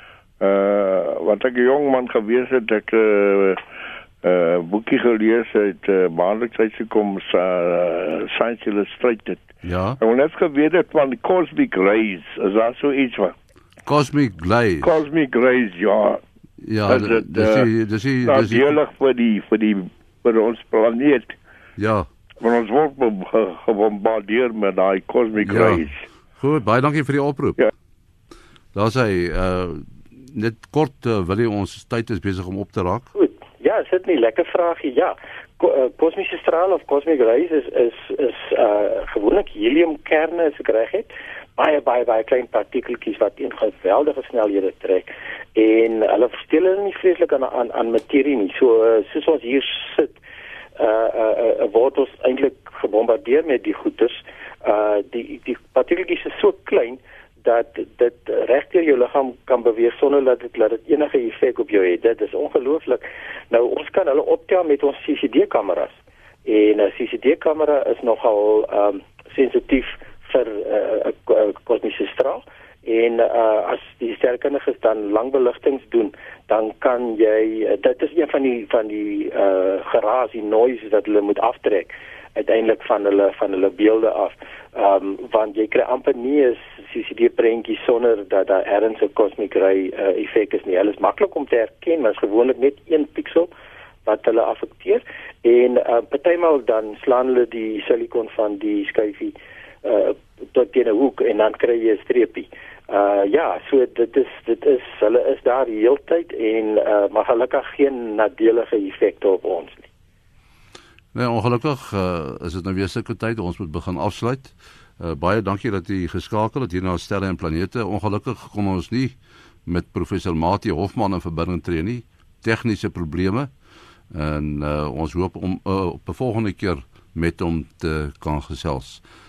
uh wat ek 'n jong man gewees het ek uh uh boekie gelees het uh, maandeliks uitgekom uh, Science Illustrated. Ja. Ek wil net geweet het van die cosmic rays, is daar so iets wat? Cosmic Rays. Cosmic rays, ja. Ja, Is dit, dis dis dis die dierlik vir die vir die vir ons planeet. Ja. Want ons word gebombardeer met daai cosmic Ja. rays. Goed, baie dankie vir die oproep. Ja. Daar's hy uh net kort uh, wil hy ons tyd is besig om op te raak. Goed. Ja, sit nie lekker vragie. Ja. Ko, uh, kosmiese straal of cosmic rays is is is uh gewoonlik heliumkerne as ek reg het. Baie baie baie klein partikeltjies wat in geweldige snelhede trek en hulle verstel hulle nie vreeslik aan aan aan materie nie. So uh, soos ons hier sit uh uh, uh word ons eintlik gebombardeer met die goeters. Uh die die partikeltjies is so klein dat dit reg deur jou liggaam kan beweeg sonder dat dit dat dit enige effek op jou het. Dit is ongelooflik. Nou ons kan hulle optel met ons CCD-kameras. En 'n CCD-kamera is nogal ehm um, sensitief vir 'n uh, uh, kosmiese straal en uh, as die sterrenkundiges dan lang beligtings doen, dan kan jy uh, dit is een van die van die uh, geraas, die noise wat hulle moet aftrek uiteindelik van hulle van hulle beelde af. Ehm um, want jy kry amper nie 'n CCD prentjie sonder dat daar ergens 'n cosmic ray uh, effek is nie. Hulle is maklik om te herken, maar is gewoonlik net een piksel wat hulle affekteer en uh, partymal dan slaan hulle die silikon van die skyfie uh, tot teen 'n hoek en dan kry jy 'n streepie. Uh ja, so dit is dit is hulle is daar die heeltyd en uh, maar gelukkig geen nadelige effekte op ons nie. Nee, ongelukkig uh, is dit nou weer sulke tyd ons moet begin afsluit. Uh, baie dankie dat u geskakel het hier na sterre en planete. Ongelukkig kon ons nie met professor Mati Hofman in verbinding tree nie. Tegniese probleme. En uh, ons hoop om uh, op 'n volgende keer met hom te kan gesels.